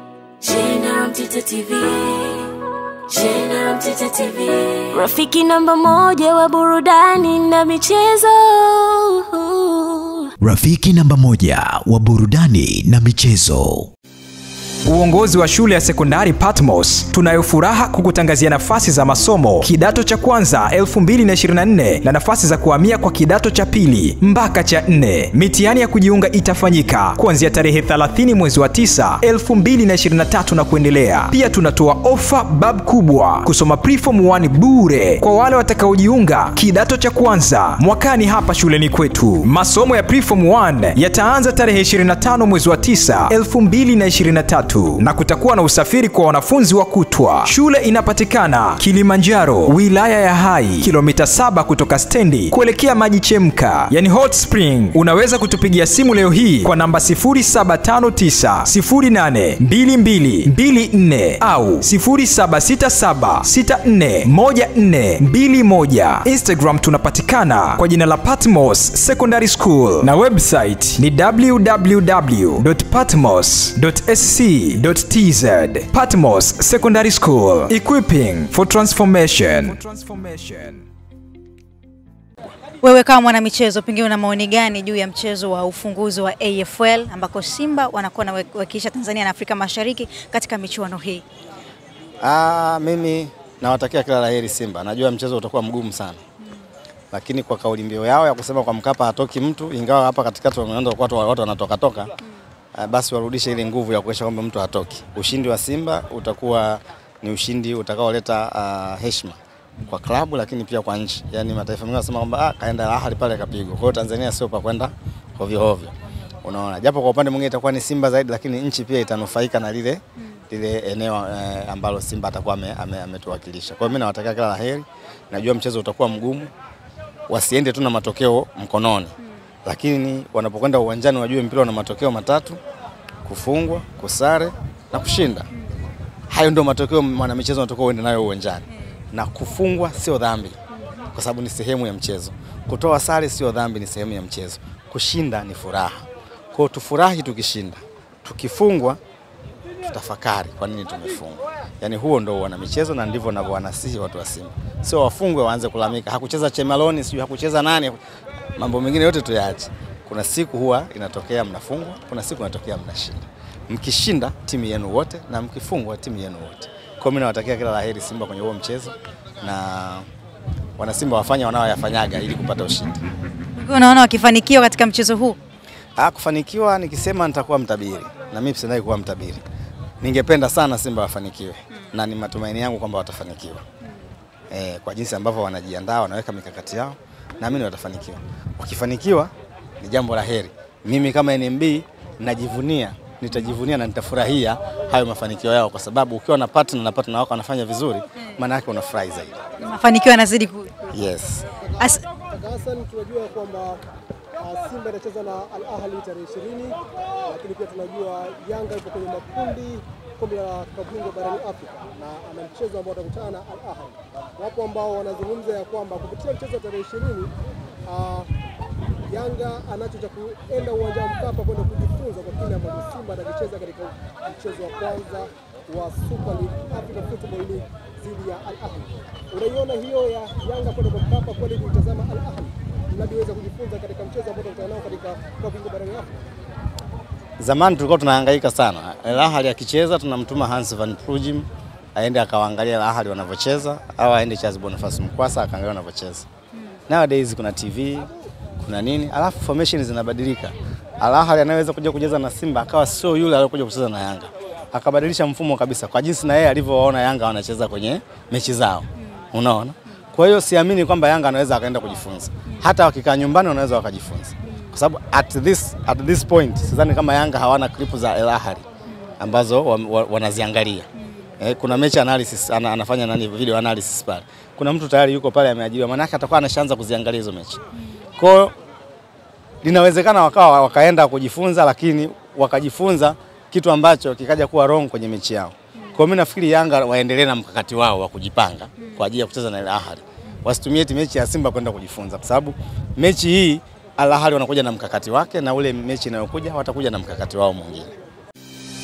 TV. Rafiki namba moja wa burudani na michezo. Rafiki namba moja wa burudani na michezo. Uongozi wa shule ya sekondari Patmos tunayo furaha kukutangazia nafasi za masomo kidato cha kwanza 2024 na nafasi za kuhamia kwa kidato cha pili mpaka cha nne. Mitihani ya kujiunga itafanyika kuanzia tarehe 30 mwezi wa 9 2023 na kuendelea. Pia tunatoa ofa bab kubwa kusoma preform 1 bure kwa wale watakaojiunga kidato cha kwanza mwakani hapa shuleni kwetu. Masomo ya preform 1 yataanza tarehe 25 mwezi wa 9 2023 na kutakuwa na usafiri kwa wanafunzi wa kutwa. Shule inapatikana Kilimanjaro, wilaya ya Hai, kilomita saba kutoka stendi kuelekea maji chemka, yani hot spring. Unaweza kutupigia simu leo hii kwa namba 0759082224 au 0767641421. Instagram tunapatikana kwa jina la Patmos Secondary School na website ni www.patmos.sc.tz. Patmos Secondary School, equipping for transformation. Wewe kama mwanamichezo, pengine una maoni gani juu ya mchezo wa ufunguzi wa AFL ambako Simba wanakuwa nawakilisha Tanzania na Afrika Mashariki katika michuano hii? Ah, mimi nawatakia kila la heri Simba. Najua mchezo utakuwa mgumu sana, lakini kwa kauli mbiu yao ya kusema kwa Mkapa hatoki mtu, ingawa hapa katikati wameanza watu watu wanatoka toka, basi warudishe ile nguvu ya kuonyesha kwamba mtu hatoki. Ushindi wa Simba utakuwa ni ushindi utakaoleta uh, heshima kwa klabu, lakini pia kwa nchi. Yaani mataifa mengine wanasema kwamba ah, kaenda Ahly pale kapigwa. Kwa hiyo Tanzania sio pa kwenda hovyo hovyo. Unaona, japo kwa upande mwingine itakuwa ni Simba zaidi, lakini nchi pia itanufaika na lile lile eneo eh, ambalo Simba atakuwa ame- ame- ametuwakilisha. Kwa hiyo mimi nawatakia kila la heri. Najua mchezo utakuwa mgumu, wasiende tu na matokeo mkononi, lakini wanapokwenda uwanjani wajue mpira una matokeo matatu: kufungwa, kusare na kushinda. Hayo ndio matokeo mwanamichezo anatakiwa uende nayo uwanjani, na kufungwa sio dhambi, kwa sababu ni sehemu ya mchezo. Kutoa sare sio dhambi, ni sehemu ya mchezo. Kushinda ni furaha. Kwa hiyo tufurahi tukishinda, tukifungwa tutafakari kwa nini tumefungwa. Yaani huo ndo wana michezo na ndivyo wanavyowanasihi watu wa Simba, sio wafungwe waanze kulalamika, hakucheza Chemaloni, sijui hakucheza nani. Mambo mengine yote tuyaache. Kuna siku huwa inatokea mnafungwa, kuna siku inatokea mnashinda. Mkishinda timu yenu wote na mkifungwa timu yenu wote. Kwa hiyo mimi nawatakia kila la heri Simba kwenye huo mchezo na wana Simba wafanya wanaoyafanyaga ili kupata ushindi. Unaona wakifanikiwa katika mchezo huu? Ah, kufanikiwa nikisema nitakuwa mtabiri na mimi sitaki kuwa mtabiri. Ningependa sana Simba wafanikiwe na ni matumaini yangu kwamba watafanikiwa. Eh, kwa jinsi ambavyo wanajiandaa, wanaweka mikakati yao, naamini watafanikiwa. Wakifanikiwa ni jambo la heri. Mimi kama NMB najivunia, nitajivunia na nitafurahia hayo mafanikio yao, kwa sababu ukiwa na partner na partner wako anafanya vizuri, maana yake unafurahi zaidi. Mafanikio yanazidi ku... Yes. As... Hassan, tunajua kwamba uh, Simba inacheza na Al Ahli tarehe 20, lakini pia tunajua Yanga ipo kwenye makundi kombe la kabingwa barani Afrika na ana mchezo ambao atakutana na Al ahli Wapo ambao wanazungumza ya kwamba kupitia mchezo wa tarehe 20 uh, Yanga anacho cha kuenda uwanja wa Mkapa kwenda kujifunza kwa kile ambacho Simba anakicheza katika mchezo wa kwanza wa Super League Africa Football League dhidi ya Al Ahly. Unaiona hiyo ya Yanga kwenda kwa Mkapa kweli kuitazama Al Ahly mnavyoweza kujifunza katika mchezo ambao tutakutana nao katika kabingwa barani Afrika? Zamani tulikuwa tunahangaika sana. Al Ahly akicheza tunamtuma Hans van Prugim aende akawaangalia Al Ahly wanavyocheza au aende Charles Boniface Mkwasa akaangalia wanavyocheza. Nowadays kuna TV, kuna nini, alafu formation zinabadilika. Al Ahly anaweza kuja kucheza na Simba akawa sio yule aliyokuja kucheza na Yanga. Akabadilisha mfumo kabisa kwa jinsi na yeye alivyowaona Yanga wanacheza kwenye mechi zao. Unaona? Kwa hiyo siamini kwamba Yanga anaweza akaenda kujifunza. Hata wakikaa nyumbani wanaweza wakajifunza. Kwa sababu at this, at this point sidhani kama Yanga hawana klipu za Al Ahly ambazo wa, wa, wanaziangalia. Eh, kuna mechi analysis ana, anafanya nani video analysis pale. Kuna mtu tayari yuko pale ameajiriwa, maana yake atakuwa anashaanza kuziangalia hizo mechi. Kwa hiyo linawezekana wakawa wakaenda kujifunza, lakini wakajifunza kitu ambacho kikaja kuwa wrong kwenye mechi yao. Kwa mimi nafikiri Yanga waendelee na mkakati wao wa kujipanga kwa ajili ya kucheza na Al Ahly. Wasitumie mechi ya Simba kwenda kujifunza, kwa sababu mechi hii Al Ahly wanakuja na mkakati wake, na ule mechi inayokuja watakuja na mkakati wao mwingine.